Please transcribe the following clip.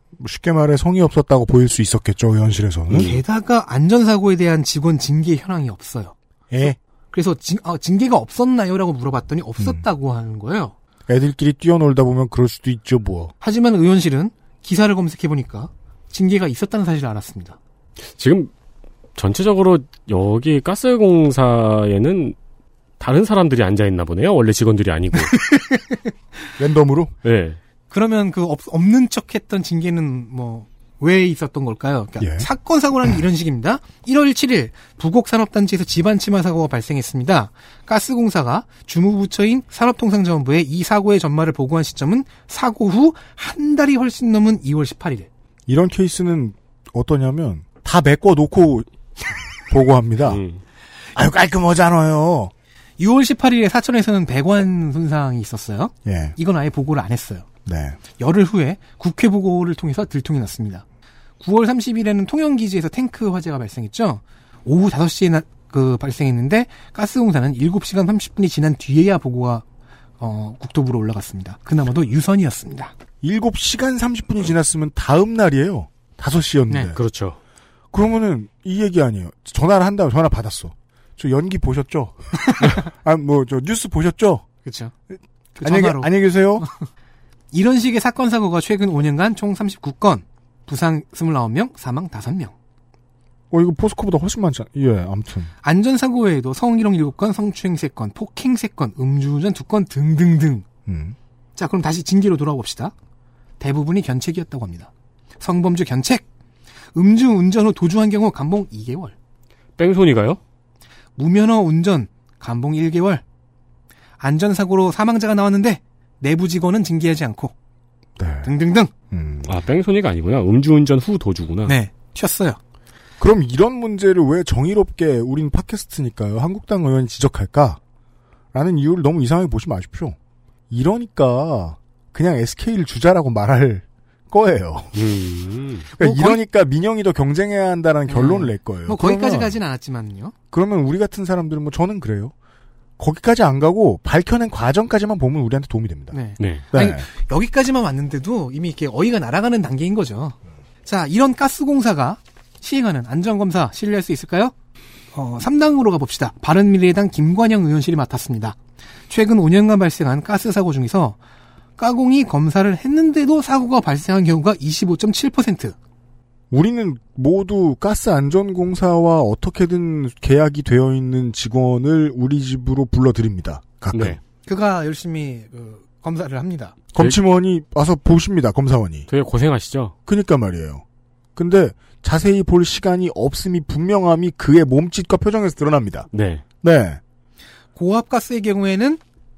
뭐 쉽게 말해 성의 없었다고 보일 수 있었겠죠 의원실에서는. 게다가 안전사고에 대한 직원 징계 현황이 없어요. 예. 그래서 징, 어, 징계가 없었나요라고 물어봤더니 없었다고 하는 거예요. 애들끼리 뛰어놀다 보면 그럴 수도 있죠 뭐. 하지만 의원실은 기사를 검색해보니까 징계가 있었다는 사실을 알았습니다. 지금 전체적으로 여기 가스공사에는 다른 사람들이 앉아 있나 보네요. 원래 직원들이 아니고. 랜덤으로. 예. 그러면 그 없, 없는 척 했던 징계는 뭐 왜 있었던 걸까요? 그러니까 예. 사건 사고라는 게 이런 식입니다. 1월 7일 부곡 산업단지에서 집안 침하 사고가 발생했습니다. 가스공사가 주무부처인 산업통상자원부에 이 사고의 전말을 보고한 시점은 사고 후 한 달이 훨씬 넘은 2월 18일. 이런 케이스는 어떠냐면 다 메꿔 놓고 보고합니다. 음. 아유 깔끔하잖아요. 6월 18일에 사천에서는 배관 손상이 있었어요. 예. 이건 아예 보고를 안 했어요. 네. 열흘 후에 국회 보고를 통해서 들통이 났습니다. 9월 30일에는 통영기지에서 탱크 화재가 발생했죠. 오후 5시에 나, 그 발생했는데 가스공사는 7시간 30분이 지난 뒤에야 보고가 어, 국토부로 올라갔습니다. 그나마도 유선이었습니다. 7시간 30분이 지났으면 다음 날이에요. 5시였는데. 네, 그렇죠. 그러면은 이 얘기 아니에요. 전화를 한다고 전화 받았어. 저 연기 보셨죠? 아, 뭐, 저 뉴스 보셨죠? 그렇죠. 그 안녕히, 전화로. 안녕히 계세요. 이런 식의 사건 사고가 최근 5년간 총 39건, 부상 29명, 사망 5명. 어, 이거 포스코보다 훨씬 많잖아. 예, 아무튼. 안전사고 외에도 성희롱 7건, 성추행 3건, 폭행 3건, 음주운전 2건 등등등. 음. 자, 그럼 다시 징계로 돌아와 봅시다. 대부분이 견책이었다고 합니다. 성범죄 견책. 음주 운전 후 도주한 경우 감봉 2개월. 뺑소니가요? 무면허 운전 감봉 1개월. 안전사고로 사망자가 나왔는데 내부 직원은 징계하지 않고 네. 등등등. 음. 아, 뺑소니가 아니구나. 음주운전 후 도주구나. 네. 튀었어요. 그럼 이런 문제를 왜 정의롭게 우린 팟캐스트니까요. 한국당 의원이 지적할까? 라는 이유를 너무 이상하게 보지 마십시오. 이러니까 그냥 SK를 주자라고 말할 거예요. 음. 그러니까 뭐 거의- 이러니까 민영이 더 경쟁해야 한다는 결론을 낼 거예요. 뭐 거기까지 그러면- 가진 않았지만요. 그러면 우리 같은 사람들은 뭐 저는 그래요. 거기까지 안 가고 밝혀낸 과정까지만 보면 우리한테 도움이 됩니다. 네. 네. 아니, 여기까지만 왔는데도 이미 이렇게 어이가 날아가는 단계인 거죠. 자, 이런 가스공사가 시행하는 안전검사 신뢰할 수 있을까요? 어, 3당으로 가봅시다. 바른미래당 김관영 의원실이 맡았습니다. 최근 5년간 발생한 가스 사고 중에서 가공이 검사를 했는데도 사고가 발생한 경우가 25.7%. 우리는 모두 가스 안전공사와 어떻게든 계약이 되어 있는 직원을 우리 집으로 불러드립니다. 가끔 네. 그가 열심히 그, 검사를 합니다. 검침원이 와서 보십니다. 검사원이. 되게 고생하시죠? 그니까 말이에요. 근데 자세히 볼 시간이 없음이 분명함이 그의 몸짓과 표정에서 드러납니다. 네. 네. 고압가스의 경우에는